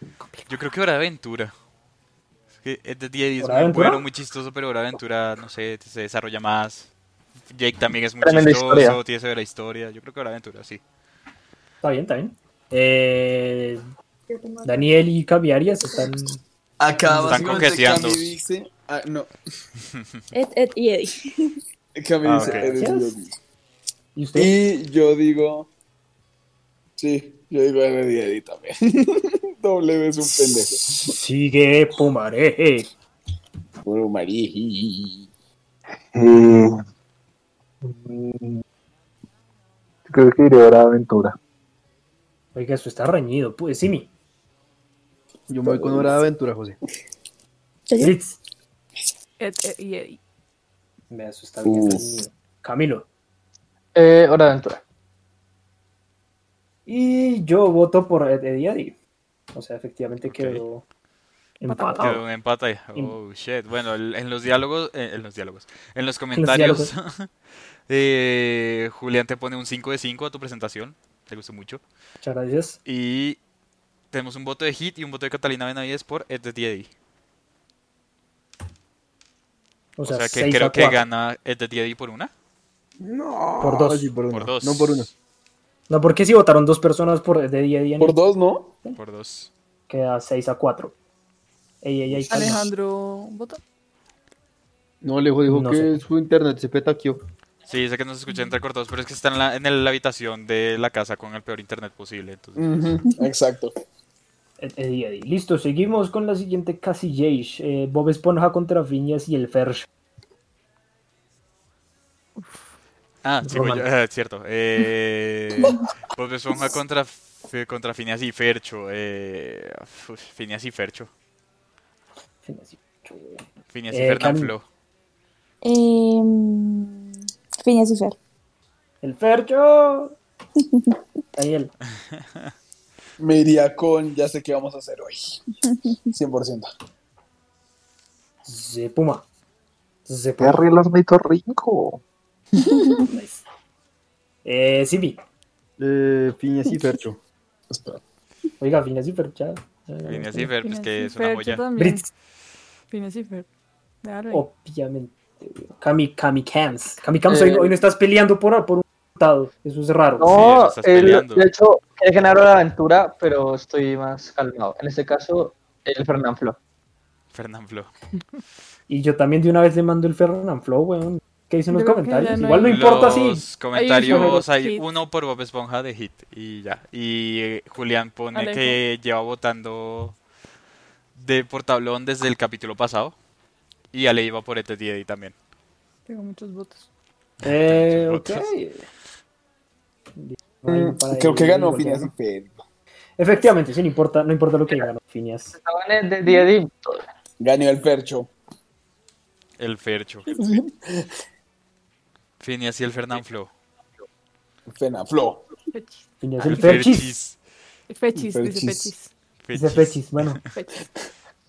Yo creo que Hora de Aventura. Es que este día es ¿Hora de muy Aventura? bueno, muy chistoso, pero Hora de Aventura, no sé, se desarrolla más. Jake también es muy Tremenda chistoso, historia. tiene severa historia. Yo creo que Hora de Aventura, sí. Está bien, está bien. Eh, Daniel y Caviarias están. Acá Están básicamente coqueteando. Cami dice... Ah, no. Ed, Ed y Eddie. Cami Ah, dice... ok. eres un loco. ¿Y usted? Y yo digo... Sí, yo digo RDD también. Doble es un pendejo. Sigue Pumareje. Puro mariji. Eh, mm, creo que iré ahora a aventura. Oiga, eso está reñido. Pues, Simi. Yo me voy con Hora de Aventura, José. Blitz. Ed, Ed eh, y Eddie. Vea, eso está bien Uh. reñido. Camilo. Eh, Hora de Aventura. Y yo voto por Ed, Eddie, Eddie. O sea, efectivamente Ok. quedó. Empatado. Empatado. Quedó un empate. Im- Oh, shit. Bueno, el- en los diálogos, eh, en los diálogos, en los comentarios, eh, Julián te pone un 5 de 5 a tu presentación. Te gustó mucho. Muchas gracias. Y tenemos un voto de Hit y un voto de Catalina Benavides por Ed de Diedi. O O sea, sea, que seis creo a que cuatro. gana Ed de Diedi por una. No. Por dos. Sí, por, uno. Por dos. No por uno. No, porque si votaron dos personas por de día a día, Por dos, ¿no? Por dos. este, queda 6 a 4. Ey, ey, ey, calma. Alejandro votó. No, Alejo dijo No que sé. su internet se petaqueó. Sí, dice que nos escucha entrecortados, pero es que está en la, en el- la habitación de la casa con el peor internet posible. Entonces, Ujú, Exacto. Ey, ey, ey. Listo, seguimos con la siguiente casilla. Eh, Bob Esponja contra Viñas y el Fersh. ah, sí, güey, Román. yo- eh, cierto. Eh, Bob Esponja contra, Fe- contra Phineas y Fercho. Eh, uf, Phineas y Fercho. Phineas y Eh, Fernanfloo. Eh, Phineas y Fer. ¡El oh. Fercho! Daniel, Me iría con ya sé qué vamos a hacer hoy. 100%. se Puma. Se Puma. Harry el hornito rico. Nice. Eh, Simi. Eh, Phineas y Fercho. Espera. Oiga, Viñas y Ferch. ya. Ya, ya, Phineas ya. y Ferb, es que es una Fercho joya. también. Britz, Phineas y Ferb. Dale. obviamente. Cami, Cami Cams. Cami Cams, hoy, Eh. no- hoy no estás peleando por, por un resultado. Eso es raro. eso No, estás él- peleando. de hecho, he ganado la aventura, pero estoy más calmado. En este caso, el Fernanfloo. Fernanfloo. Y yo también de una vez le mando el Fernanfloo, weón. ¿Qué dicen los Yo creo que ya comentarios? no Igual no hay- importa si. Los comentarios Ay, hay hit. uno por Bob Esponja de Hit y ya. Y eh, Julián pone Alejo. que lleva votando de por tablón desde el capítulo pasado. Y Ale iba por este día también. Tengo muchos votos. Eh, ok. Votos. Ahí para Mm, Creo que ahí, ganó volver, Phineas y ¿no? Ferb. Efectivamente, sí, no importa, no importa lo que ganó Phineas. Estaban en de día de Ganó el Fercho. El Fercho. Phineas y el Fernanfloo. Fenaflo. Fechis. Phineas el Ferchis. Fechis, dice Fechis. Fechis. Dice Ferchis. Ferchis, bueno, Fechis.